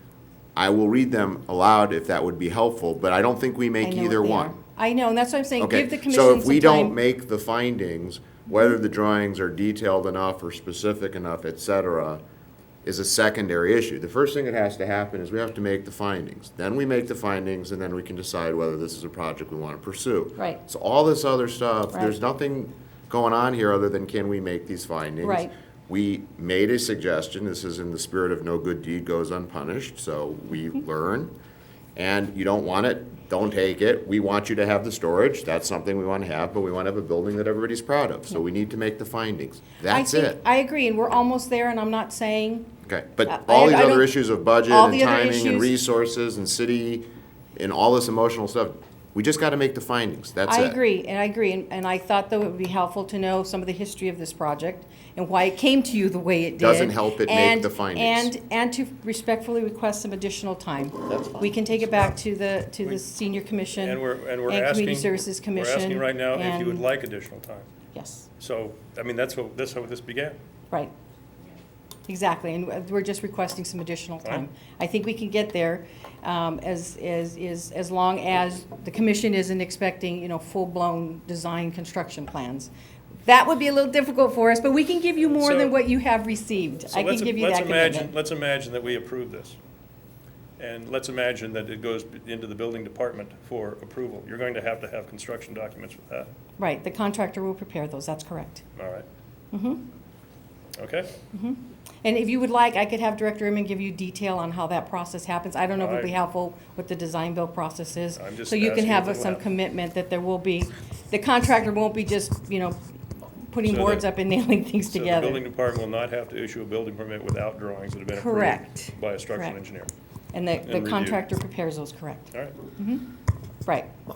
I will read them aloud if that would be helpful, but I don't think we I make know what either they are. one. I know, and that's what I'm saying. Give the Okay, commission so if some we don't time. make the findings, whether the drawings are detailed enough or specific enough, et cetera, is a secondary issue. The first thing that has to happen is we have to make the findings. Then we make the findings, and then we can decide whether this is a project we want to pursue. Right. So all this other stuff, there's Right. nothing going on here other than can we make these findings? Right. We made a suggestion, this is in the spirit of no good deed goes unpunished, so we Mm-hmm. learn. And you don't want it, don't take it. We want you to have the storage, that's something we want to have, but we want to have a building that everybody's proud of. So we need to make the findings. I That's think- it. I agree, and we're almost there, and I'm not saying, Okay, I- but all I- these I other don't- issues of budget all and the other timing and issues- resources and city and all this emotional stuff, we just got to make the findings, that's I it. agree, and I agree, and, and I thought though it would be helpful to know some of the history of this project and why it came to you the way it did. Doesn't help it make and- the findings. And, and to respectfully request some additional time. That's fine. We can take it back to the, to the senior commission. And we're, and we're asking. Community Services Commission. We're asking right now if you would and- like additional time. Yes, So, I mean, that's what, that's how this began. right. Exactly, and we're just requesting some additional time. Fine. I think we can get there um, as, as, is as long as the commission isn't expecting, you know, full-blown design construction plans. That would be a little difficult for us, but we can give you more than So- what you have received. So I can let's- give you let's that imagine- commitment. Let's imagine that we approve this. And let's imagine that it goes b- into the building department for approval. You're going to have to have construction documents for that, Right, the contractor will prepare those, that's correct. all right? Mm-hmm. Okay? And if you would like, I could have Director Imman give you detail on how that process happens. I don't know if it'd be I- helpful what the design build process is. I'm just So you can asking have if it some will. commitment that there will be, the contractor won't be just, you know, putting So the- boards up and nailing things So the building together. department will not have to issue a building permit without drawings that have been Correct. approved by a structural Correct. engineer. And the, the review. contractor prepares those, correct, All right? right.